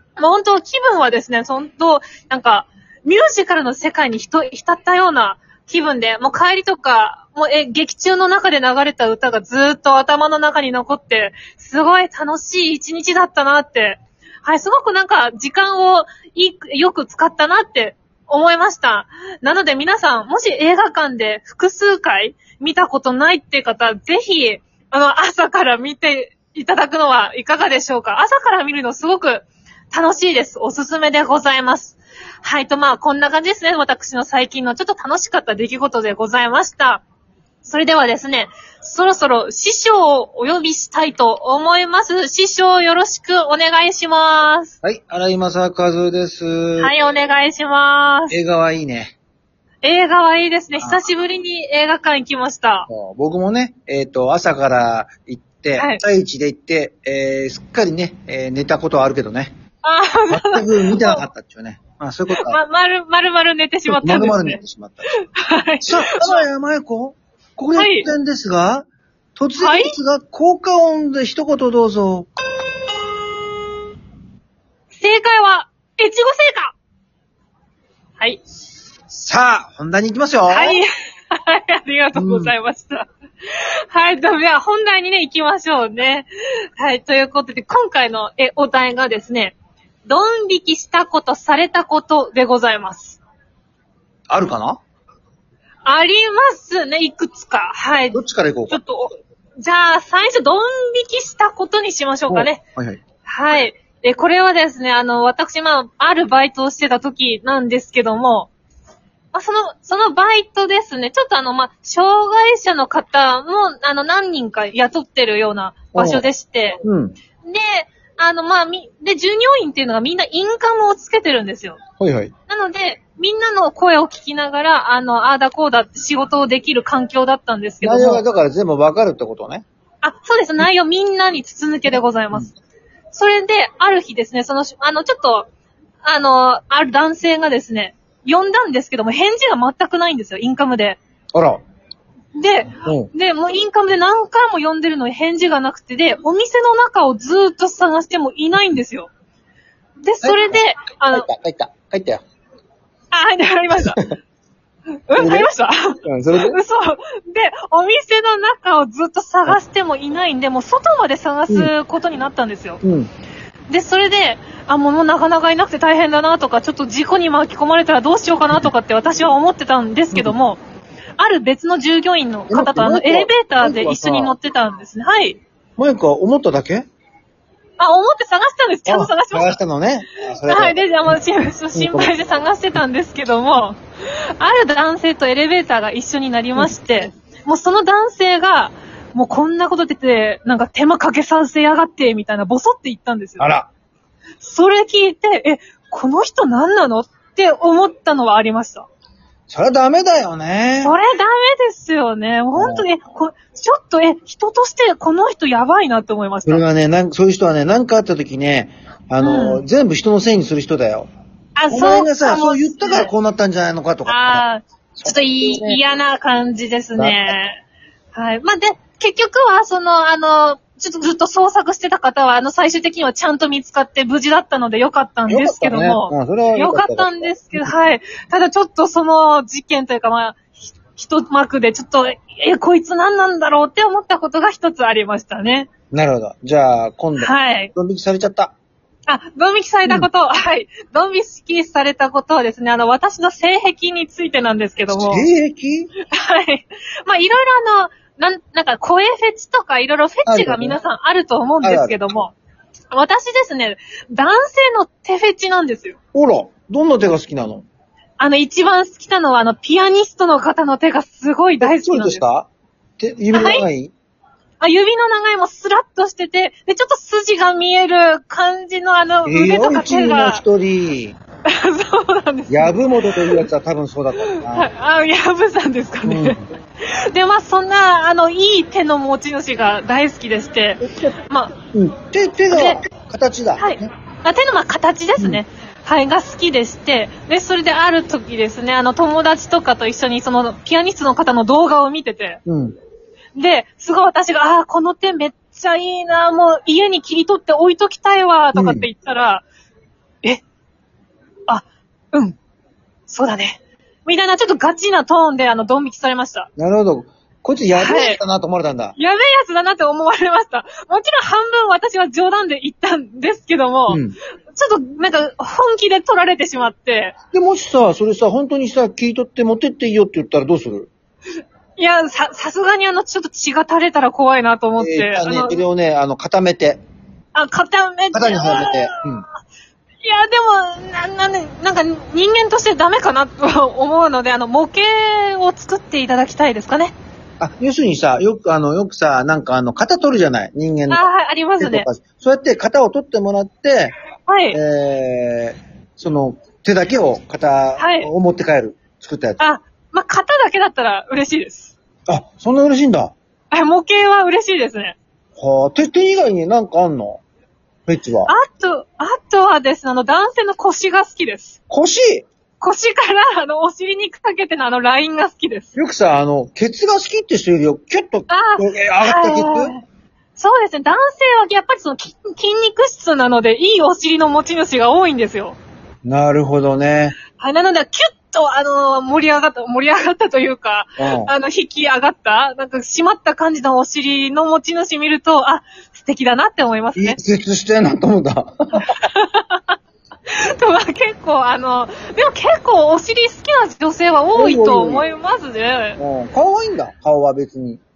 まあ、本当気分はですね、本当なんか、ミュージカルの世界に人浸ったような気分で、もう帰りとか、もうえ、劇中の中で流れた歌がずーっと頭の中に残って、すごい楽しい一日だったなって、はい、すごくなんか時間をいいよく使ったなって思いました。なので皆さん、もし映画館で複数回見たことないっていう方、ぜひ、あの、朝から見ていただくのはいかがでしょうか朝から見るのすごく楽しいです。おすすめでございます。はい、とまあ、こんな感じですね。私の最近のちょっと楽しかった出来事でございました。それではですね、そろそろ師匠をお呼びしたいと思います。師匠よろしくお願いします。はい、荒井正和です。。はいい、お願いします。映画はいいね。映画はいいですね。あ久しぶりに映画館行きました。そう僕もね、えっ、と、朝から行って、はい朝一で行って、えー、すっかりね、えー寝たことはあるけ どね。あー、全く見てなかったっていうね。まあ、そういうことは。ま、まる、まるまる寝てしまったんまでるまする寝ねて。しまった。はい。さあ、荒井山由子、ここで突然ですが、突然ですが、効果音で一言どうぞ。正解は、越後製菓はい。さあ、本題に行きますよ。はい。はい、ありがとうございました。はい、では本題にね、行きましょうね。はい、ということで、今回のえお題がですね、ドン引きしたこと、されたことでございます。あるかなありますね、いくつか。はい。ちどょっちから行こうっか。と、おじゃあ、最初、ドン引きしたことにしましょうかね。お。はいはい。はい。え、これはですね、あの、私、まあ、あるバイトをしてた時なんですけども、まあ、その、そのバイトですね、ちょっとあの、まあ、障害者の方も、あの、何人か雇ってるような場所でして、うん。で、あの、まあ、み、で、従業員っていうのがみんなインカムをつけてるんですよ。はいはい。なので、みんなの声を聞きながら、あの、ああだこうだって仕事をできる環境だったんですけど内容がも、だから全部わかるってことね。あ、そうです、内容みんなに筒抜けでございます。それで、ある日ですね、その、あの、ちょっと、あの、ある男性がですね、呼んだんですけども、返事が全くないんですよ、インカムで。あら。で、うん。で、もうインカムで何回も呼んでるのに返事がなくて、で、お店の中をずーっと探してもいないんですよ。で、それで、あ帰っの、た、帰った、帰ったよ。あ、はい、入りま した。うん、入りましたうん、それで 嘘。で、お店の中をずっと探してもいないんで、もう外まで探すことになったんですよ。うん。で、それで、あ、もうもうなかなかいなくて大変だなとか、ちょっと事故に巻き込まれたらどうしようかなとかって私は思ってたんですけども、ある別の従業員の方とあのえエレベーターでなんか一緒に乗ってたんですね。はい。マイクは思っただけあ、思って探したんです。ちゃんと探しま探ししたのね。あた。それではい。で、じゃあもう心心配して探してたんですけども、ある男性とエレベーターが一緒になりまして、もうその男性が、もうこんなこと出て、なんか手間かけさせやがって、みたいな、ボソって言ったんですよ。あら。それ聞いて、え、この人何なのって思ったのはありました。それはダメだよね。それダメですよね。本当に、えこちょっと、え、人としてこの人やばいなって思いましそれた。がね、なんそういう人はね、なんかあった時ね、あの、うん全部人のせいにする人だよ。あ、お前がさ、かもそう言ったからこうなったんじゃないのかとか。ああ、ちょっといい嫌な感じですね。はい。まあ、で、結局は、その、あの、ちょっとずっと捜索してた方は、あの、最終的にはちゃんと見つかって無事だったのでよかったんですけども。よかったねうんそれはよよかかっったたんですけど、はい。ただちょっとその事件というか、まあ、ひ一幕でちょっと、え、こいつ何なんだろうって思ったことが一つありましたね。なるほど。じゃあ、今度、はい。ドン引きされちゃった。あ、ドン引きされたこと、はい。ドン引きされたことはですね、あの、私の性癖についてなんですけども。性癖はい。まあ、いろいろあの、なん、なんか声フェチとかいろいろフェチが皆さんあると思うんですけども、私ですね、男性の手フェチなんですよ。ほら、どんな手が好きなのあの、一番好きなのは、あの、ピアニストの方の手がすごい大好きなんとでしす。た手、指の長いあ指の長いもスラッとしてて、で、ちょっと筋が見える感じのあの、腕とかチー手ムのが。一人、そうなんです。ヤブモトというやつは多分そうだったは。ないあ、やぶさんですかうんね。で、まあ、そんな、あの、いい手の持ち主が大好きでして、まあ、うん。手、手が形だ。はいね。あ手のまあ形ですね。はい、が好きでして、で、それである時ですね、あの、友達とかと一緒に、その、ピアニストの方の動画を見てて、うん。で、すごい私が、ああー、この手めっちゃいいな、もう家に切り取って置いときたいわ、とかって言ったら、えあ、うん、そうだね。みたいな、ちょっとガチなトーンで、あの、ドン引きされました。なるほど。こいつヤブやったなと思われたんだ。やべえやつだなって思われました。もちろん半分私は冗談で言ったんですけども、うん。ちょっとなんか本気で取られてしまって、で、もしさ、それさ、本当にさ、聞い取って持ってっていいよって言ったらどうするいや、さ、さすがにあの、ちょっと血が垂れたら怖いなと思って、えーああねの、それをね、あの、固めて、あ、固めて、肩にはめて、いや、でも、な、な、なんか人間としてダメかなと 思うので、あの、模型を作っていただきたいですかね。うん。あ、要するにさ、よく、あの、よくさ、なんかあの、肩取るじゃない人間あ、の。はい、ありますね手。とかそうやって型を取ってもらって、はい。えー、その手だけを、型はいを持って帰る。作ったやつ。あ、まあ、型だけだったら嬉しいです。あ、そんな嬉しいんだ。あ模型は嬉しいですね。はあ、手、手以外になんかあんのフェッチは。あと、あとはですね、あの、男性の腰が好きです。腰腰から、あ の、お尻にかけてのあの、ラインが好きです。よくさ、あの、ケツが好きって人いるよ。キュッと、あーえー上がったケツはいそうですね。男性はやっぱりその筋筋肉質なので、いいお尻の持ち主が多いんですよ。なるほどね。はい。なので、キュッと、あのー盛り上がった、盛り上がったというか、うんあの、引き上がった、なんか締まった感じのお尻の持ち主見ると、あ、素敵だなって思いますいねい。ケツしてんなと思 った。とは結構、あの、でも結構お尻好きな女性は多いと思いますね。うん顔はいいんだ。顔は別に。